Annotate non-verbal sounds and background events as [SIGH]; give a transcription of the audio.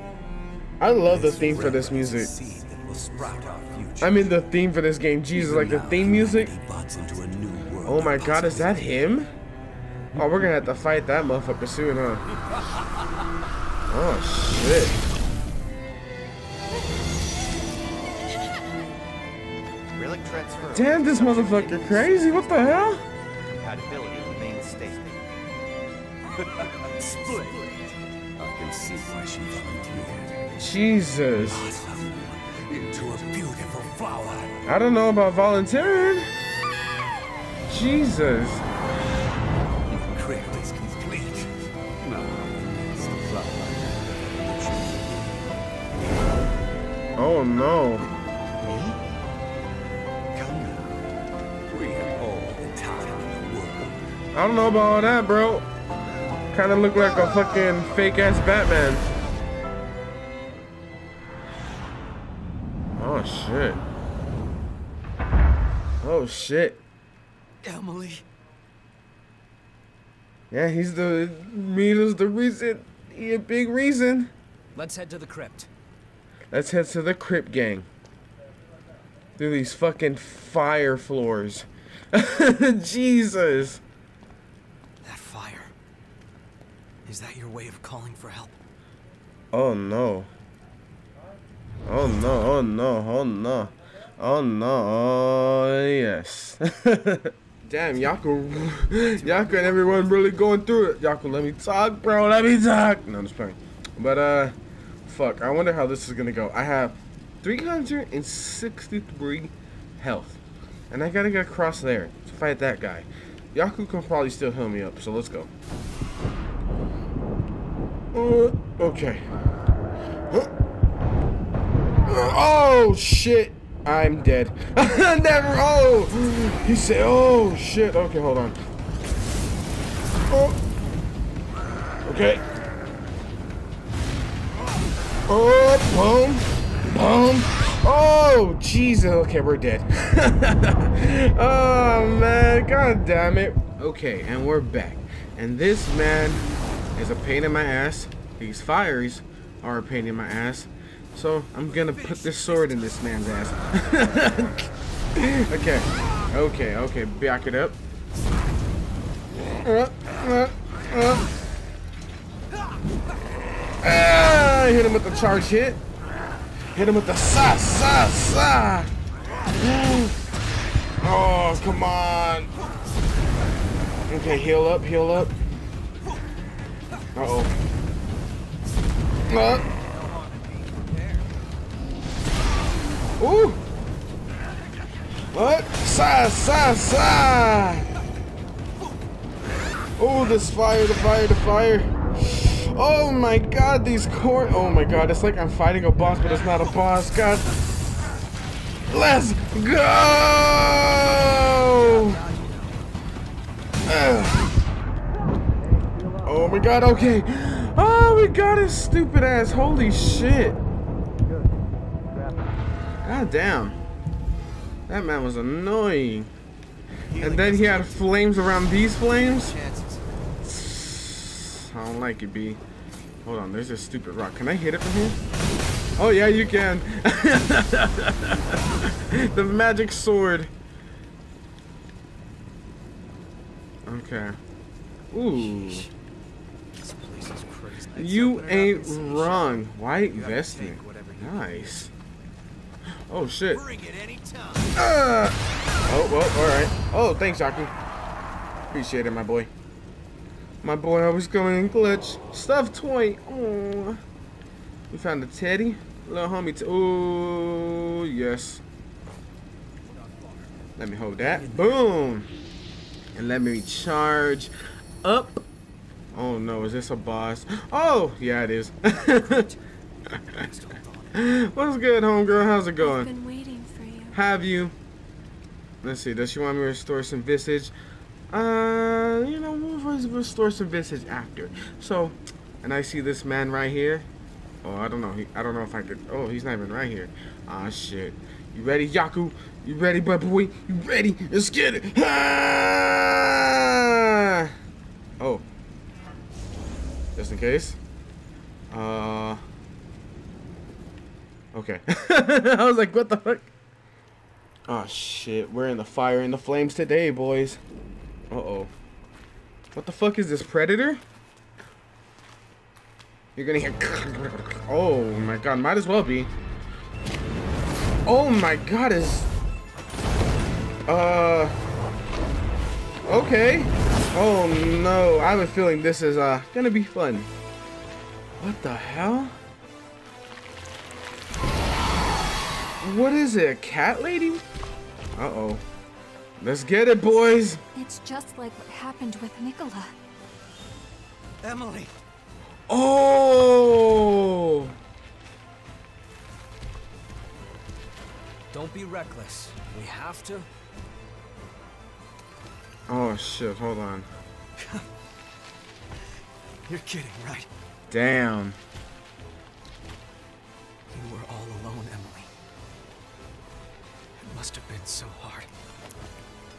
I love the theme for this music. Seed that will sprout our future. I mean the theme for this game. Jesus, like the theme music. Humanity buds into a new world Oh my god, is that him? Oh, we're gonna have to fight that motherfucker soon, huh? Oh shit. Damn, this motherfucker crazy. What the hell? Compatibility remains stable. Split. I can see why she volunteered. Jesus. Into a beautiful flower. I don't know about volunteering. Jesus. Crypt is complete. Now, it's the flower. Oh no. Me? Come now. We have all the time in the world. I don't know about all that, bro. Kind of look like a fucking fake ass Batman. Oh shit. Oh shit. Emily. Yeah, he's the Mido's the reason. He a big reason. Let's head to the crypt. Let's head to the Crypt Gang. Through these fucking fire floors. [LAUGHS] Jesus. That fire. Is that your way of calling for help? Oh no. Oh no, oh no, oh no. Oh no, oh yes. [LAUGHS] Damn, Yaku, [LAUGHS] Yaku and everyone really going through it. Yaku, let me talk, bro, let me talk. No, I'm just playing. But, uh, fuck, I wonder how this is gonna go. I have 363 health. And I gotta get across there to fight that guy. Yaku can probably still heal me up, so let's go. Uh, okay. Oh shit! I'm dead. [LAUGHS] Never. Oh, he said. Oh shit. Okay, hold on. Oh. Okay. Oh, boom, boom. Oh, Jesus. Okay, we're dead. [LAUGHS] oh man, god damn it. Okay, and we're back. And this man is a pain in my ass. These fires are a pain in my ass. So I'm gonna put this sword in this man's ass. [LAUGHS] okay, okay, okay. Back it up. Uh, uh, uh. Ah, hit him with the charge hit. Hit him with the sa sa sa. [GASPS] Oh, come on. Okay, heal up, heal up. Uh oh. Uh. Ooh! What? Sa, sa, sa! Oh, this fire, the fire, the fire. Oh my god, these core. Oh my god, it's like I'm fighting a boss, but it's not a boss. God. Let's go! Ugh. Oh my god, okay. Oh, we got his stupid ass. Holy shit. God damn. That man was annoying. And then he had flames around these flames? I don't like it, B. Hold on, there's a stupid rock. Can I hit it from here? Oh, yeah, you can. [LAUGHS] the magic sword. Okay. Ooh. This place is crazy. You Open it up ain't wrong. White You have to vestment. take whatever you Nice. Oh, shit. Bring it anytime. Uh, oh, well, alright. Oh, thanks, Jaku. Appreciate it, my boy. My boy always going in clutch. Stuffed toy. Oh. We found a teddy. Little homie. Oh, yes. Let me hold that. Boom. And let me charge up. Oh, no. Is this a boss? Oh, yeah, it is. [LAUGHS] Just hold on. What's good, homegirl? How's it I've going? been waiting for you. Have you? Let's see. Does she want me to restore some visage? Uh, you know, we'll restore some visage after. So, and I see this man right here. Oh, I don't know. He, I don't know if I could. Oh, he's not even right here. Ah, shit. You ready, Yaku? You ready, my boy? You ready? Let's get it. Ah! Oh. Just in case. Uh. Okay. [LAUGHS] I was like, what the fuck? Oh shit, we're in the fire and the flames today, boys. Uh oh. What the fuck is this predator? You're gonna hear. [LAUGHS] Oh my god, might as well be. Oh my god, is. Uh. Okay. Oh no, I have a feeling this is uh gonna be fun. What the hell? What is it, a cat lady? Uh-oh. Let's get it, boys. It's just like what happened with Nicola. Emily. Oh! Don't be reckless. We have to. Oh, shit, hold on. [LAUGHS] You're kidding, right? Damn. Must have been so hard.